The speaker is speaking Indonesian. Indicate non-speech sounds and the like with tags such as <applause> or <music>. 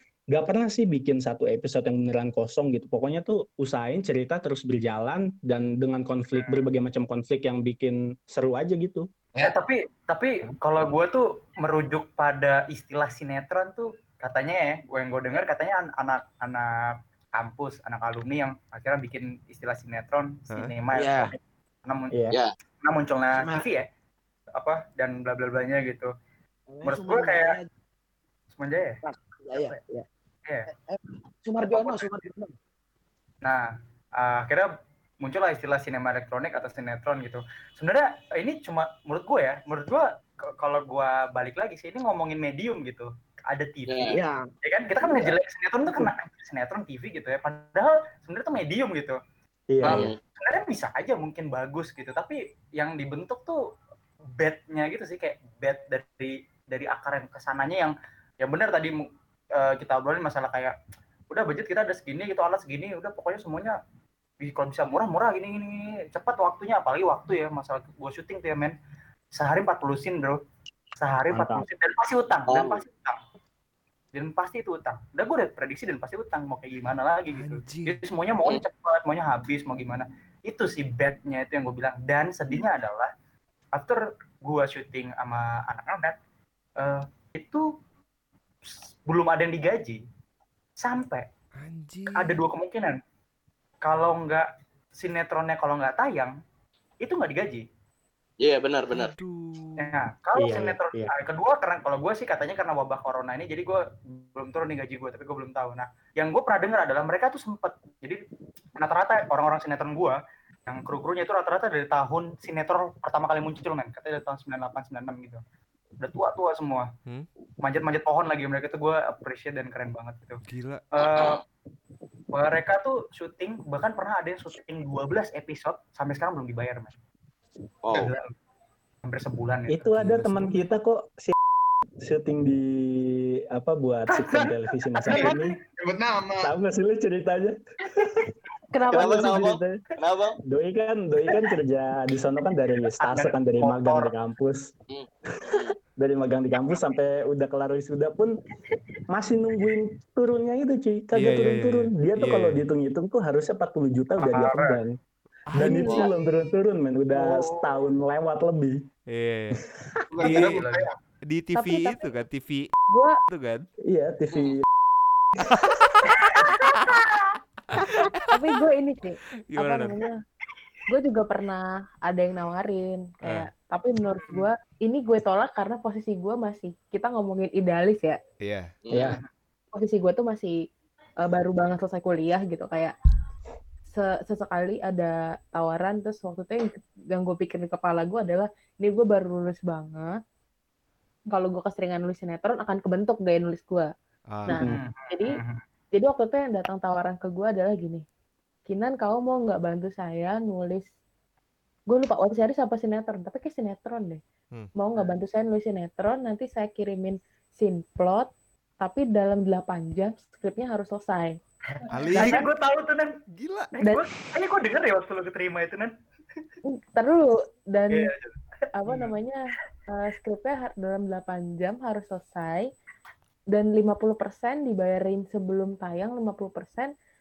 nggak pernah sih bikin satu episode yang beneran kosong gitu. Pokoknya tuh usahain cerita terus berjalan dan dengan konflik berbagai macam konflik yang bikin seru aja gitu. Eh, tapi tapi kalau gue tuh merujuk pada istilah sinetron tuh katanya ya, gue yang gue dengar katanya an- anak-anak kampus, anak alumni yang akhirnya bikin istilah sinetron, Hah? sinema, Iya. karena, mun- Iya. Ya. karena munculnya. TV ya, apa dan bla bla blanya gitu. Menurut gua kayak-. Semuanya ya. Ya, ya. Eh, Sumarjono, Sumarjono. Nah, uh, akhirnya muncullah istilah sinema elektronik atau sinetron gitu. Sebenarnya ini cuma menurut gue ya, menurut gue kalau gue balik lagi sih ini ngomongin medium gitu. Ada TV, Iya. Ya, kan? Kita kan ngejelek sinetron tuh kena sinetron TV gitu ya. Padahal sebenarnya tuh medium gitu. Iya. Nah, Hmm. sebenarnya bisa aja mungkin bagus gitu, tapi yang dibentuk tuh bed-nya gitu sih kayak bed dari dari akar yang ke sananya yang yang benar tadi eh, kita obrolin masalah kayak udah budget kita ada segini gitu alat segini udah pokoknya semuanya kalau bisa murah-murah gini, gini gini cepat waktunya apalagi waktu ya masalah gua syuting tuh ya men. Sehari 40 scene bro. Sehari 40 Mantap. scene dan pasti utang dan Oh. pasti utang. Dan pasti itu utang. Udah gue udah prediksi dan pasti utang mau kayak gimana lagi gitu. Anjing. jadi semuanya maunya cepat maunya habis mau gimana. Itu sih bednya itu yang gue bilang. Dan sedihnya adalah after gue syuting sama anak-anak eh, itu belum ada yang digaji sampai Anjing. ada dua kemungkinan kalau nggak sinetronnya kalau nggak tayang itu nggak digaji Iya benar benar. Aduh. Nah, kalau Iya, sinetron iya. nah, kedua karena kalau gue sih katanya karena wabah corona ini, jadi gue belum turun nih gaji gue, tapi gue belum tahu. Nah, yang gue pernah dengar adalah mereka tuh sempet, jadi rata-rata orang-orang sinetron gue, yang kru-krunya itu rata-rata dari tahun sinetron pertama kali muncul men, katanya dari tahun 98 96 gitu. udah tua-tua semua Hmm. manjat-manjat pohon lagi mereka tuh gue appreciate dan keren banget gitu Gila. Eh, mereka tuh syuting bahkan pernah ada yang syuting 12 episode sampai sekarang belum dibayar mas Oh. Gila. hampir sebulan gitu. Itu ada teman kita kok si syuting di apa buat <laughs> sitcom televisi masa kini. Sebut nama. Tahu nggak sih lu ceritanya? <laughs> Kenapa? Kenapa, sih kenapa? ceritanya? Kenapa? Doi kan, Doi kan kerja di sana kan dari stase kan dari Motor. magang di kampus. Hmm. Dari magang di kampus sampai udah kelar wisuda pun masih nungguin turunnya itu cuy, Iya, kagak iya, turun-turun. Dia tuh Iya, kalau iya. dihitung-hitung tuh harusnya 40 juta udah dia pegang. Dan itu belum turun-turun men, udah Oh. setahun lewat lebih. Iya. Iya. karena Gila. Di TV Tapi- tapi- itu kan, TV Gue itu kan. Iya, TV <laughs> tapi gue ini sih apa Gimana? Namanya gue juga pernah ada yang nawarin kayak tapi menurut gue ini gue tolak karena posisi gue masih kita ngomongin idealis ya Iya. Iya. posisi gue tuh masih eh, baru banget selesai kuliah gitu kayak se- sesekali ada tawaran terus waktu itu yang, yang gue pikir di kepala gue adalah ini gue baru lulus banget kalau gue keseringan nulis sinetron akan kebentuk gaya nulis gue Ah, Nah, Hmm. jadi jadi waktu itu yang datang tawaran ke gue adalah gini Kinan kamu mau nggak bantu saya nulis gue lupa web series apa sinetron tapi kayak sinetron deh Hmm. mau nggak bantu saya nulis sinetron nanti saya kirimin scene plot tapi dalam 8 jam skripnya harus selesai Ali, Kayaknya gue tahu tuh nan. gila. Dan- gua- Kayaknya gue denger ya waktu lu keterima itu nan. Ntar dulu dan Iya, apa namanya eh, skripnya dalam 8 jam harus selesai dan 50% dibayarin sebelum tayang 50%